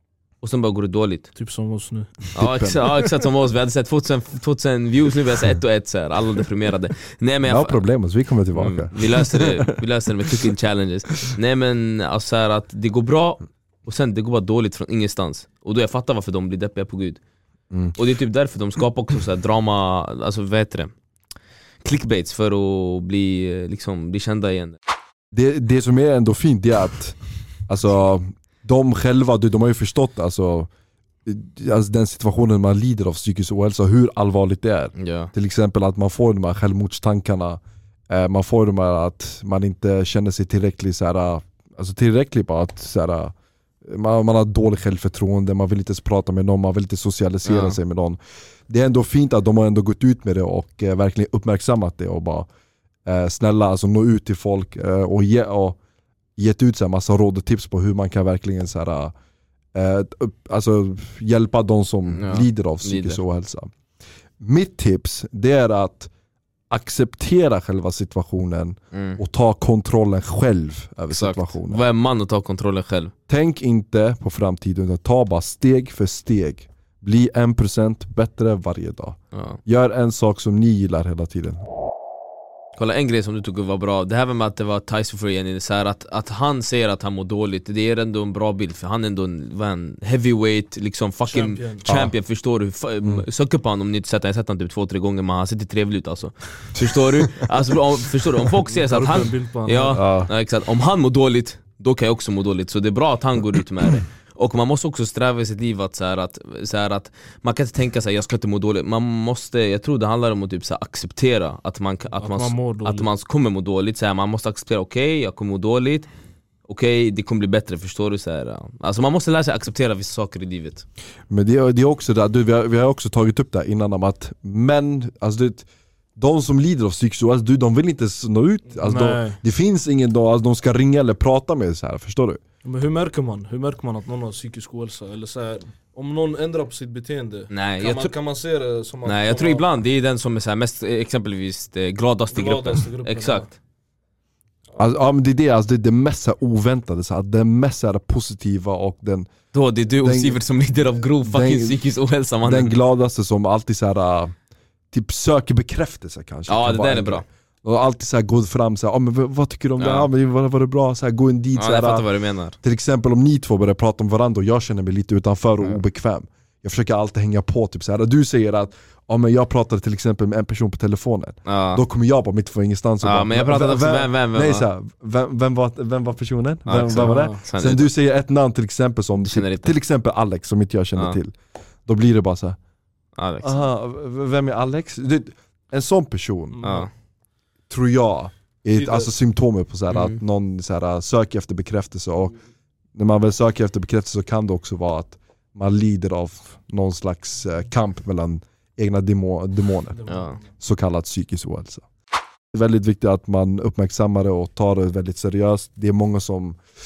Och sen bara går det dåligt Typ som oss nu. Ja exakt, ja, exakt som oss, vi hade sett 2000, 2000 views nu, vi hade sett ett och ett så här. alla deprimerade Nej men Jag jag, har problem, så vi kommer tillbaka Mm, vi löser det, vi löser det med cooking challenges Nej men alltså så här att det går bra och sen det går bara dåligt från ingenstans Och då jag fattar varför de blir deppiga på gud Mm. Och det är typ därför de skapar också så här drama, alltså vad heter det? Clickbaits för att bli, eh, liksom, bli kända igen det, det som är ändå fint det är att alltså, de själva, du, de har ju förstått alltså, alltså den situationen man lider av psykisk ohälsa, hur allvarligt det är. Ja, Till exempel att man får de här självmordstankarna, eh, man får de här att man inte känner sig tillräckligt så här, alltså tillräckligt bara att så här, man, man har dåligt självförtroende, man vill inte ens prata med någon, man vill inte socialisera Ja. sig med någon. Det är ändå fint att de har ändå gått ut med det och eh, verkligen uppmärksammat det och bara eh, snälla alltså nå ut till folk eh, och, ge, och gett ut så här massa råd och tips på hur man kan verkligen så här, eh, upp- alltså, hjälpa de som Ja, lider av psykisk lider. ohälsa. Mitt tips det är att acceptera själva situationen mm. och ta kontrollen själv över exakt situationen. Vad är man att ta kontrollen själv? Tänk inte på framtiden utan ta bara steg för steg. Bli 1% bättre varje dag. Ja. Gör en sak som ni gillar hela tiden. Kolla en grej som du tog upp var bra, det här med att det var Tyson Fury igen, så här att, att han säger att han mår dåligt, det är ändå en bra bild för han är ändå en, vad är han, heavyweight, liksom fucking champion, Champion. förstår du? F- Mm. Sök upp honom om ni inte sett honom, jag har sett honom typ två, tre gånger men han ser inte trevlig ut alltså Förstår du? Alltså, om, förstår du? Om folk ser så Tar att upp han, en bild på honom. ja, Ja. Ja, exakt. Om han mår dåligt, då kan jag också må dåligt. Så det är bra att han går ut med det. Och man måste också sträva i sitt liv att, så här, att, så här, att man kan inte tänka sig jag ska inte må dåligt. Man måste, jag tror det handlar om att typ, så här, acceptera att man, att Att man, man mår dåligt. att man kommer må dåligt. Så här, man måste acceptera, okej jag kommer må dåligt, okej det kommer bli bättre, förstår du? Så här, ja. alltså man måste lära sig acceptera vissa saker i livet. Men det, är- det är också det, här, du, vi, har, vi har också tagit upp det här innan om att män, alltså du, vet, de som lider av psykisk ohälsa, du, de vill inte ens nå ut. Alltså, de, Nej. det finns ingen dag alltså, de ska ringa eller prata med så här, förstår du? Men hur märker man? Hur märker man att någon har psykisk ohälsa? Eller så här, om någon ändrar på sitt beteende, Nej, kan, jag, man, tror- kan man se det som att nej, de jag tror har ibland det är den som är så här, mest, eh, exempelvis eh, gladaste i gruppen. gladaste gruppen? Exakt. Alltså, ja, men det är det, alltså, det, är det mest så här oväntade, så här, det mest så här, positiva och den, Då det är du och Den- Sivert som lider av grov fucking den- psykisk ohälsa mannen. den gladaste som alltid så här, äh, typ söker bekräftelse kanske. Ja Kan det vara där är en bra, grej. Och alltid så här, går fram så här, ah, men v- vad tycker du om det Ja. här? Ja, men var, var det bra? Så här, gå in dit så ja, här, jag fattar vad du menar Till exempel om ni två börjar prata om varandra och jag känner mig lite utanför och obekväm. Jag försöker alltid hänga på, typ så här. du säger att ja, men jag pratade till exempel med en person på telefonen. ja. Då kommer jag bara mitt från ingenstans och Ja, bara, men jag pratade också, vem- vem- vem nej, var- så här, vem, vem, var, vem var personen? Ja, vem, exakt. vem var det? Ja. Sen- Sen du säger ett namn till exempel som, Känner inte. till exempel Alex som inte jag känner Ja. till. Då blir det bara så här, Alex aha, v- vem är Alex? Du, en sån person Mm. ja. tror jag är ett, Det- alltså symptomet på så här, Mm. att någon så här, äh, söker efter bekräftelse och när man väl söker efter bekräftelse så kan det också vara att man lider av någon slags eh, kamp mellan egna demo, demoner, Ja. så kallad psykisk ohälsa. Det är väldigt viktigt att man uppmärksammar det och tar det väldigt seriöst. Det är många som